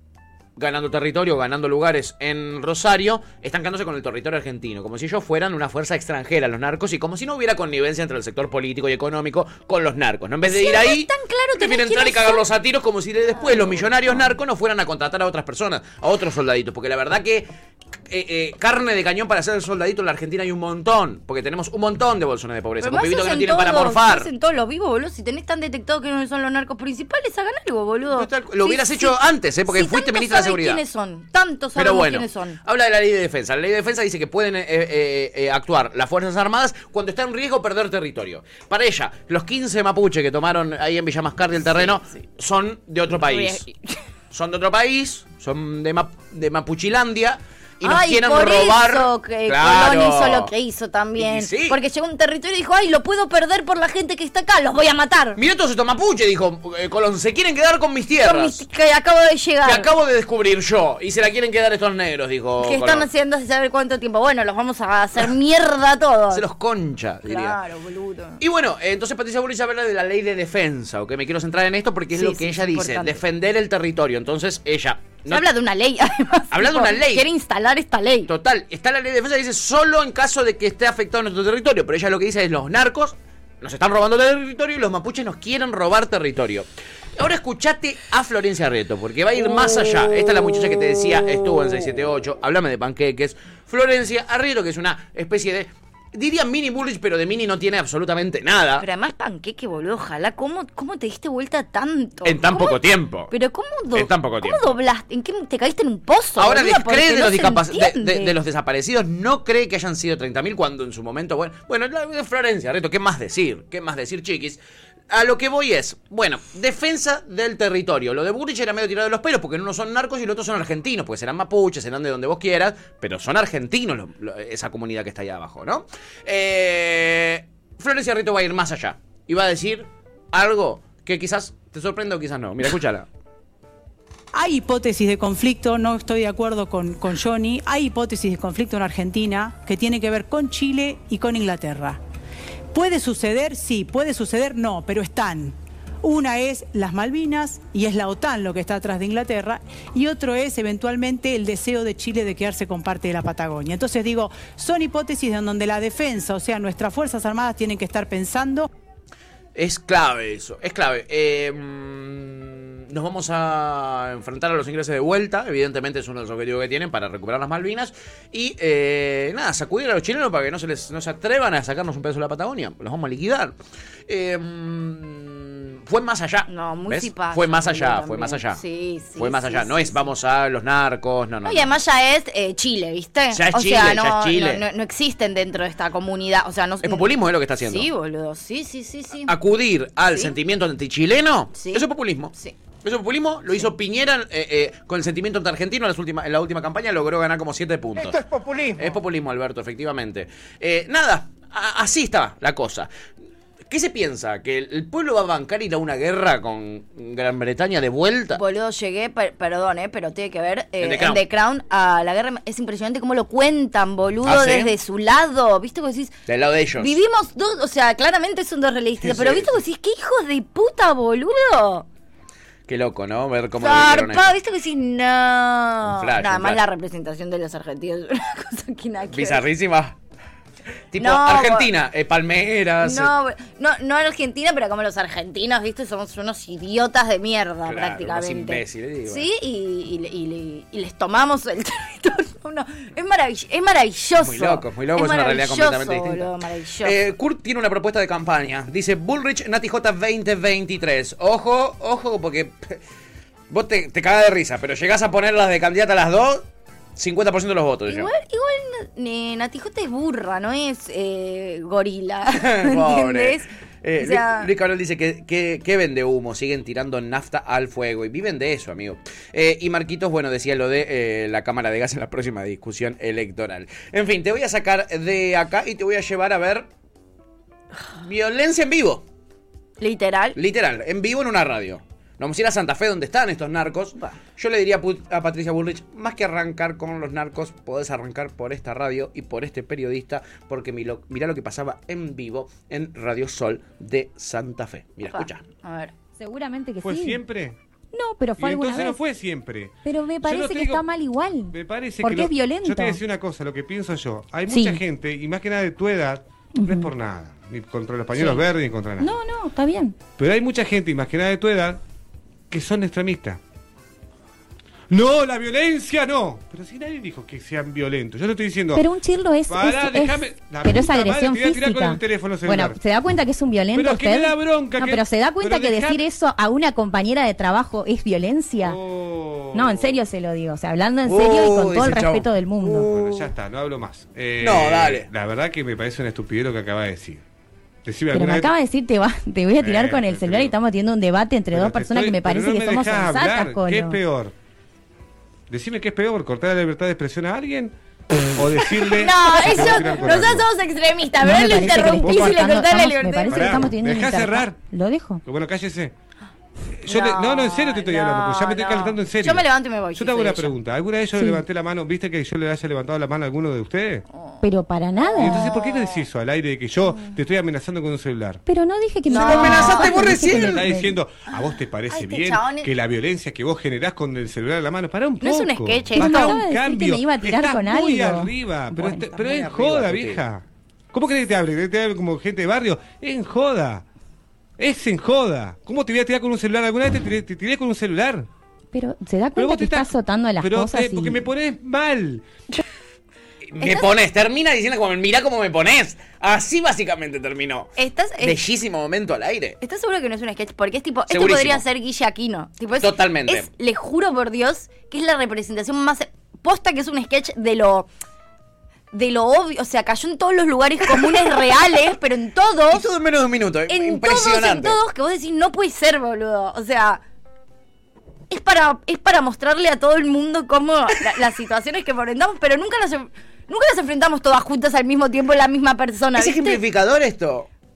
ganando territorio, ganando lugares en Rosario, estancándose con el territorio argentino, como si ellos fueran una fuerza extranjera, los narcos, y como si no hubiera connivencia entre el sector político y económico con los narcos. ¿no? En vez de ir Siempre ahí, es tan claro prefieren tenés entrar y quiénes cagarlos son. a tiros como si después los millonarios narcos no fueran a contratar a otras personas, a otros soldaditos, porque la verdad que... eh, eh, carne de cañón para ser soldadito en la Argentina hay un montón, porque tenemos un montón de bolsones de Pero pobreza, con más pibitos que no hacen tienen para todos- morfar. hacen todos los vivos, boludo. Si tenés tan detectado que no son los narcos principales, hagan algo, boludo. lo hubieras hecho antes, ¿eh? Porque tanto fuiste ministra de sabés Seguridad. quiénes son. Tantos Pero sabemos bueno, quiénes son. habla de la ley de defensa. La ley de defensa dice que pueden eh, eh, eh, actuar las Fuerzas Armadas cuando está en riesgo perder territorio. Para ella, los 15 mapuche que tomaron ahí en Villa Mascardi el terreno son de otro país. Son de otro país, son de, Map- de Mapuchilandia y nos ay, quieren por robar. eso que Claro. Colón hizo lo que hizo también. Y sí. Porque llegó a un territorio y dijo, ay, lo puedo perder por la gente que está acá, los voy a matar. Mirá todos estos mapuche, dijo eh, Colón, se quieren quedar con mis tierras. Son mis- que acabo de llegar. que acabo de descubrir yo y se la quieren quedar estos negros, dijo que están oh, Colón. haciendo hace saber cuánto tiempo. Bueno, los vamos a hacer mierda a todos. Se los concha, diría. Claro, boludo. Y bueno, eh, entonces Patricia Bullrich habla de la ley de defensa, ¿ok? Me quiero centrar en esto porque es Sí, lo que sí, ella es dice, importante. defender el territorio. Entonces ella... Se habla de una ley, además. Habla de tipo, una ley. Quiere instalar esta ley. Total, está la ley de defensa que dice solo en caso de que esté afectado nuestro territorio, pero ella lo que dice es los narcos nos están robando territorio y los mapuches nos quieren robar territorio. Ahora escuchate a Florencia Reto, porque va a ir más allá. Esta es la muchacha que te decía, estuvo en 678, háblame de panqueques. Florencia Arrieto, que es una especie de diría mini Bullrich, pero de mini no tiene absolutamente nada Pero además, panqueque, boludo, ojalá. ¿Cómo, cómo te diste vuelta tanto? en tan ¿Cómo- poco tiempo. Pero ¿cómo, do- En tan poco ¿cómo tiempo. doblaste? ¿En qué te caíste en un pozo? Ahora boluda? Porque descree de no los, se discapac- de, de- entiende. de los desaparecidos, no cree que hayan sido 30.000 cuando en su momento, bueno, bueno, la de Florencia, Reto, ¿qué más decir? ¿Qué más decir, chiquis? A lo que voy es, bueno, defensa del territorio. Lo de Burrich era medio tirado de los pelos porque unos son narcos y los otros son argentinos, porque serán mapuches, serán de donde vos quieras, pero son argentinos lo- lo- esa comunidad que está allá abajo, ¿no? Eh, Florencia Reto va a ir más allá y va a decir algo que quizás te sorprenda o quizás no. Mira, escúchala. Hay hipótesis de conflicto, no estoy de acuerdo con, con Johnny, hay hipótesis de conflicto en Argentina que tiene que ver con Chile y con Inglaterra. ¿Puede suceder? Sí, puede suceder, no, pero están. Una es las Malvinas y es la OTAN lo que está atrás de Inglaterra y otro es eventualmente el deseo de Chile de quedarse con parte de la Patagonia. Entonces digo, son hipótesis en donde la defensa, o sea, nuestras Fuerzas Armadas tienen que estar pensando Es clave eso, es clave. Eh, mm, nos vamos a enfrentar a los ingleses de vuelta, evidentemente es uno de los objetivos que tienen para recuperar las Malvinas. Y eh, nada, sacudir a los chilenos para que no se, les, no se atrevan a sacarnos un pedazo de la Patagonia, los vamos a liquidar. Eh, mm, fue más allá. No, muy cipayo, Fue más allá, boludo, fue más también. allá. Sí, sí, Fue más sí, allá, no sí, es vamos a los narcos, no, no. No, no. y además ya es eh, Chile, ¿viste? Ya es o Chile, ya sea, es no, no- Chile. No, no existen dentro de esta comunidad. O sea, no, Es populismo, es lo que está haciendo. Sí, boludo. Sí, sí, sí, sí. acudir al Sí. sentimiento antichileno, eso es populismo. Eso es populismo, lo hizo Piñera eh, eh, con el sentimiento antiargentino en, las últimas- en la última campaña, logró ganar como 7 puntos. Esto es populismo. Es populismo, Alberto, efectivamente. Eh, nada, a- así está la cosa. ¿Qué se piensa? ¿Que el- el pueblo va a bancar ir a una guerra con Gran Bretaña de vuelta? Boludo, llegué, per- perdón, eh, pero tiene que ver eh, En The en The Crown a la guerra. Es impresionante cómo lo cuentan, boludo, ¿Ah, sí? desde su lado. ¿Viste cómo decís? Del lado de ellos. Vivimos dos, o sea, claramente son dos realistas, Sí, pero sí. ¿viste cómo decís? ¿Qué hijos de puta, boludo? Qué loco, ¿no? Ver cómo lo vivieron Zarpado, ellos. ¿viste que decís? No. Un flash, Nada un más flash. la representación de los argentinos es una cosa que nada que ver. Bizarrísima. Tipo, No, Argentina, eh, palmeras. eh, No, no, no en Argentina, pero como los argentinos, ¿viste? Somos unos idiotas de mierda claro, unos prácticamente. imbéciles, digo. Sí, y, y- y- y les tomamos el territorio. No, es, maravill- es maravilloso. Muy loco, muy loco, es una realidad maravilloso, completamente distinta. boludo, maravilloso. Eh, Kurt tiene una propuesta de campaña. Dice Bullrich Nati J 2023. Ojo, ojo, porque p- vos te, te cagas de risa, pero llegás a ponerlas de candidata a las dos, 50% de los votos. yo. igual, igual ni- Natijote es burra, no es eh, gorila. Pobre. ¿Entendés? Eh, O sea- Luis, Luis Cabral dice que, que, que vende humo, siguen tirando nafta al fuego y viven de eso, amigo. Eh, y Marquitos, bueno, decía lo de eh, la Cámara de Gas en la próxima discusión electoral. En fin, te voy a sacar de acá y te voy a llevar a ver violencia en vivo. Literal. Literal, en vivo en una radio. Nos vamos a ir a Santa Fe, donde están estos narcos. Yo le diría a Put- a Patricia Bullrich, más que arrancar con los narcos, podés arrancar por esta radio y por este periodista, porque mi lo- mirá lo que pasaba en vivo en Radio Sol de Santa Fe. Mira, Opa. escucha. Seguramente que ¿Fue sí. siempre? No, pero Y fue alguna entonces no vez. fue siempre. Pero me Yo parece no te que digo- está mal igual. Me parece Porque que lo- es violento. Yo te decía una cosa, lo que pienso yo. Hay Sí. mucha gente, y más que nada de tu edad, no es por nada, ni contra los pañuelos Sí. verdes, ni contra nada. No, no, está bien. Pero hay mucha gente, y más que nada de tu edad, que son extremistas. No, la violencia no. Pero si nadie dijo que sean violentos. Yo no estoy diciendo. Pero un chirlo es. Pará, es- es- déjame- la pero es puta madre, agresión te voy a tirar con física. el teléfono bueno, celular. ¿se da cuenta que es un violento Pero que me usted? da bronca No, que- pero ¿se da cuenta pero que dejá- decir eso a una compañera de trabajo es violencia? No, en serio se lo digo. O sea, hablando en serio y Oh, con todo el ese chabón. respeto del mundo. Bueno, ya está, no hablo más. Eh, No, dale. La verdad que me parece una estupidez lo que acaba de decir. Decime Pero me alguna vez- acaba de decir, te, va, te voy a tirar Eh, con el celular y estamos teniendo un debate entre dos personas que me Pero parece no que me somos dejás sensatas, hablar. ¿Qué es Colo. peor? Decime qué es peor, cortar la libertad de expresión a alguien o decirle. No, que te voy a eso, tirar con nosotros algo. somos extremistas, No, pero me él lo parece que interrumpís y le estamos- cortás la estamos- me libertad. parece que Pará, estamos teniendo un dejá interfa- cerrar. Lo dejo. Bueno, cállese. Yo te- no, no, en serio te estoy hablando, porque ya me estoy calentando en serio. Yo me levanto y me voy, Yo si te hago soy una ella. pregunta. ¿Alguna vez yo Sí. levanté la mano? ¿Viste que yo le haya levantado la mano a alguno de ustedes? Pero para nada. Y entonces, ¿por qué no decís eso al aire de que yo te estoy amenazando con un celular? Pero no dije Ah, que No, me Te está diciendo, ¿a vos te parece este bien chabón es- que la violencia que vos generás con el celular en la mano? Pará un poco. No es un sketch, Basta esto. Acaba de un decir que cambio. me iba a tirar Estás con muy algo. arriba, pero, Bueno, este- estás pero muy es en arriba, joda, Tuti. vieja. ¿Cómo crees que te hable? ¿Que te hable como gente de barrio? Es en joda. Es en joda. ¿Cómo te voy a tirar con un celular? ¿Alguna vez te tiré, te tiré con un celular? Pero se da cuenta Pero vos que te está azotando a las Pero cosas eh, porque y- me pones mal. me pones, termina diciendo como, mira cómo me pones. Así básicamente terminó. Estás, es- Bellísimo momento al aire. ¿Estás seguro que no es un sketch? Porque es tipo, esto Segurísimo. podría ser Guille Aquino. Tipo, es- Totalmente. es- le juro por Dios que es la representación más posta que es un sketch de lo de lo obvio, o sea, cayó en todos los lugares comunes reales, pero en todos. Y todo en menos de un minuto, En todos, en impresionante. todos que vos decís, no puede ser, boludo. O sea, es para es para mostrarle a todo el mundo cómo la- las situaciones que enfrentamos, pero nunca las en- nunca las enfrentamos todas juntas al mismo tiempo la misma persona. ¿Es ¿viste? ejemplificador esto?